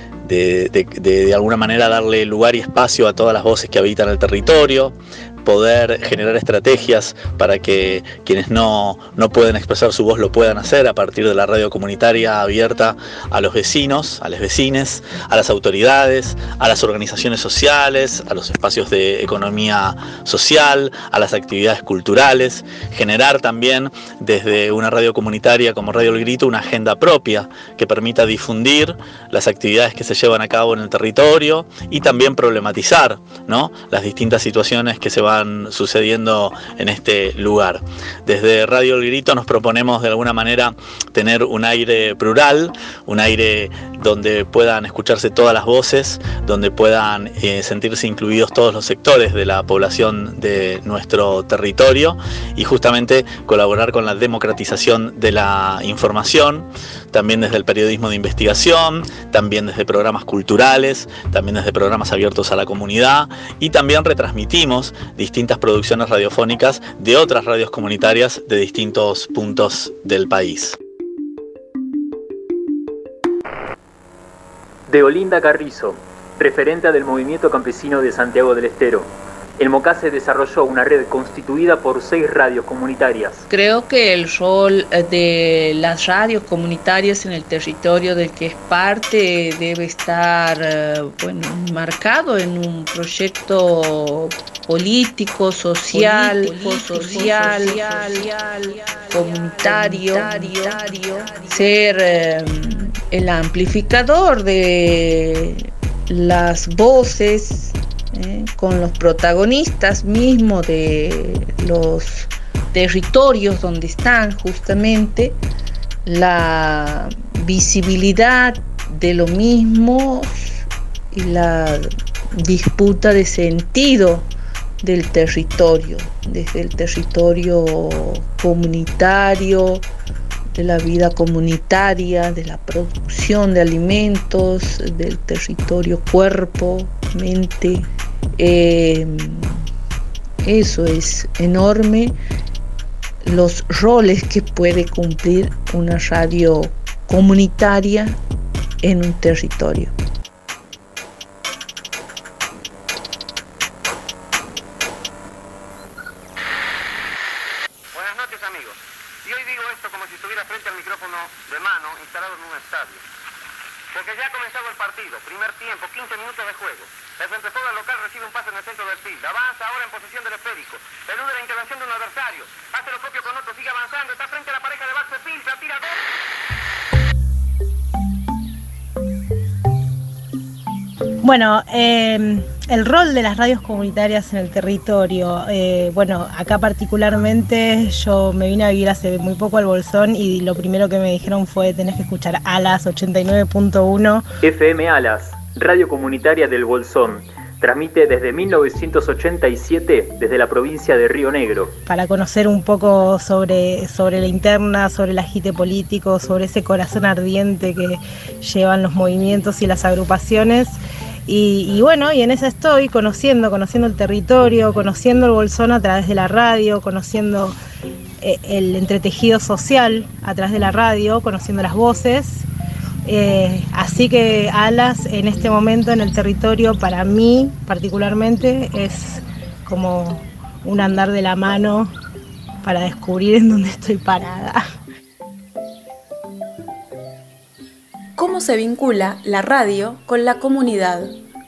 de, de, alguna manera darle lugar y espacio a todas las voces que habitan el territorio, poder generar estrategias para que quienes no, no pueden expresar su voz lo puedan hacer a partir de la radio comunitaria abierta a los vecinos, a las vecines, a las autoridades, a las organizaciones sociales, a los espacios de economía social, a las actividades culturales, generar también desde una radio comunitaria como Radio El Grito una agenda propia que permita difundir las actividades que se llevan a cabo en el territorio y también problematizar ¿no? las distintas situaciones que se van sucediendo en este lugar. Desde Radio El Grito nos proponemos de alguna manera tener un aire plural, un aire donde puedan escucharse todas las voces, donde puedan eh, sentirse incluidos todos los sectores de la población de nuestro territorio y justamente colaborar con la democratización de la información, también desde el periodismo de investigación, también desde programas culturales, también desde programas abiertos a la comunidad y también retransmitimos distintas producciones radiofónicas de otras radios comunitarias de distintos puntos del país. De Olinda Carrizo, referente del movimiento campesino de Santiago del Estero. El MOCASE desarrolló una red constituida por seis radios comunitarias. Creo que el rol eh, de las radios comunitarias en el territorio del que es parte debe estar eh, bueno, marcado en un proyecto político, social, social, comunitario, ser eh, el amplificador de las voces ¿eh? con los protagonistas mismos de los territorios donde están justamente la visibilidad de lo mismo y la disputa de sentido del territorio, desde el territorio comunitario, de la vida comunitaria, de la producción de alimentos, del territorio cuerpo, mente. Eh, eso es enorme los roles que puede cumplir una radio comunitaria en un territorio. de mano instalado en un estadio. Porque ya ha comenzado el partido, primer tiempo, 15 minutos de juego. El frente fuego local recibe un pase en el centro del field. Avanza ahora en posición del esférico. Elude la intervención de un adversario. Hace lo propio con otro. Sigue avanzando. Está frente a la pareja de base filtra. Tira dos. Bueno, eh, el rol de las radios comunitarias en el territorio. Eh, bueno, acá particularmente yo me vine a vivir hace muy poco al Bolsón y lo primero que me dijeron fue tenés que escuchar Alas 89.1. FM Alas, radio comunitaria del Bolsón. Transmite desde 1987 desde la provincia de Río Negro. Para conocer un poco sobre, sobre la interna, sobre el agite político, sobre ese corazón ardiente que llevan los movimientos y las agrupaciones. Y, y, bueno, y en esa estoy conociendo, conociendo el territorio, conociendo el Bolsón a través de la radio, conociendo eh, el entretejido social a través de la radio, conociendo las voces. Eh, así que Alas en este momento en el territorio para mí particularmente es como un andar de la mano para descubrir en dónde estoy parada. ¿Cómo se vincula la radio con la comunidad?